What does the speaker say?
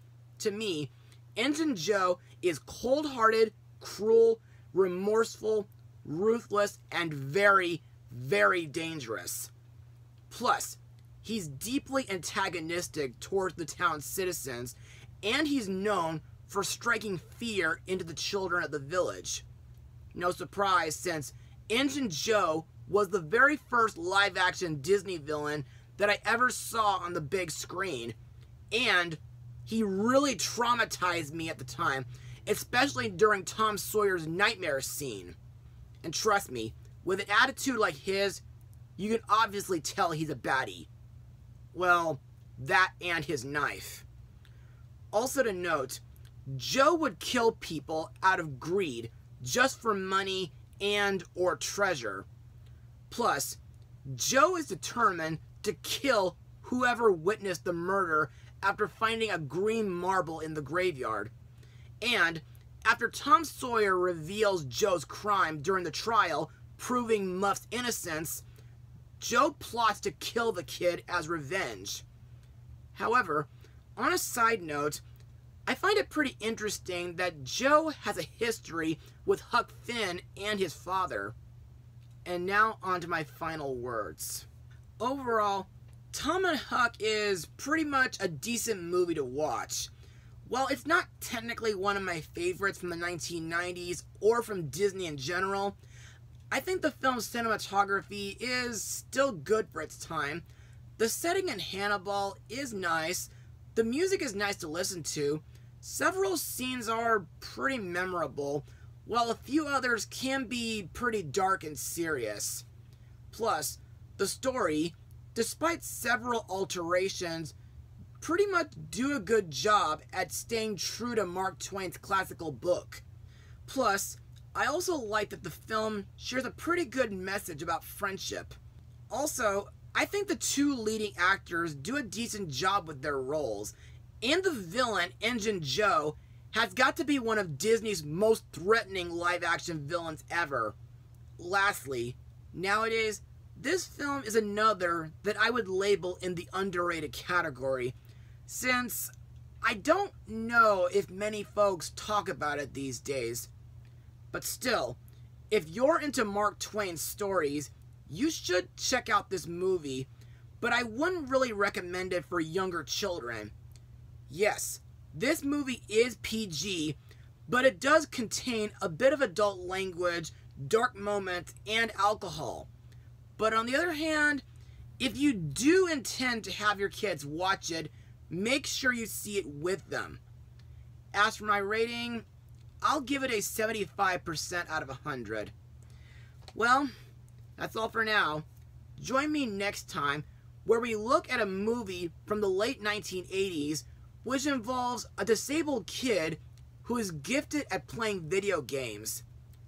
To me, Injun Joe is cold hearted, cruel, remorseful, ruthless, and very, very dangerous. Plus, he's deeply antagonistic towards the town's citizens, and he's known for striking fear into the children of the village. No surprise, since Injun Joe was the very first live action Disney villain that I ever saw on the big screen, and he really traumatized me at the time, especially during Tom Sawyer's nightmare scene. And trust me, with an attitude like his, you can obviously tell he's a baddie. Well, that and his knife. Also to note, Joe would kill people out of greed just for money and or treasure. Plus, Joe is determined to kill whoever witnessed the murder after finding a green marble in the graveyard. And after Tom Sawyer reveals Joe's crime during the trial, proving Muff's innocence, Joe plots to kill the kid as revenge. However, on a side note, I find it pretty interesting that Joe has a history with Huck Finn and his father. And now on to my final words. Overall, Tom and Huck is pretty much a decent movie to watch. While it's not technically one of my favorites from the 1990s or from Disney in general, I think the film's cinematography is still good for its time. The setting in Hannibal is nice, the music is nice to listen to, several scenes are pretty memorable, while a few others can be pretty dark and serious. Plus, the story, despite several alterations, pretty much do a good job at staying true to Mark Twain's classical book. Plus, I also like that the film shares a pretty good message about friendship. Also, I think the two leading actors do a decent job with their roles, and the villain, Injun Joe, has got to be one of Disney's most threatening live action villains ever. Lastly, nowadays, this film is another that I would label in the underrated category, since I don't know if many folks talk about it these days. But still, if you're into Mark Twain's stories, you should check out this movie, but I wouldn't really recommend it for younger children. Yes, this movie is PG, but it does contain a bit of adult language, dark moments, and alcohol. But on the other hand, if you do intend to have your kids watch it, make sure you see it with them. As for my rating, I'll give it a 75% out of 100. Well, that's all for now. Join me next time where we look at a movie from the late 1980s which involves a disabled kid who is gifted at playing video games.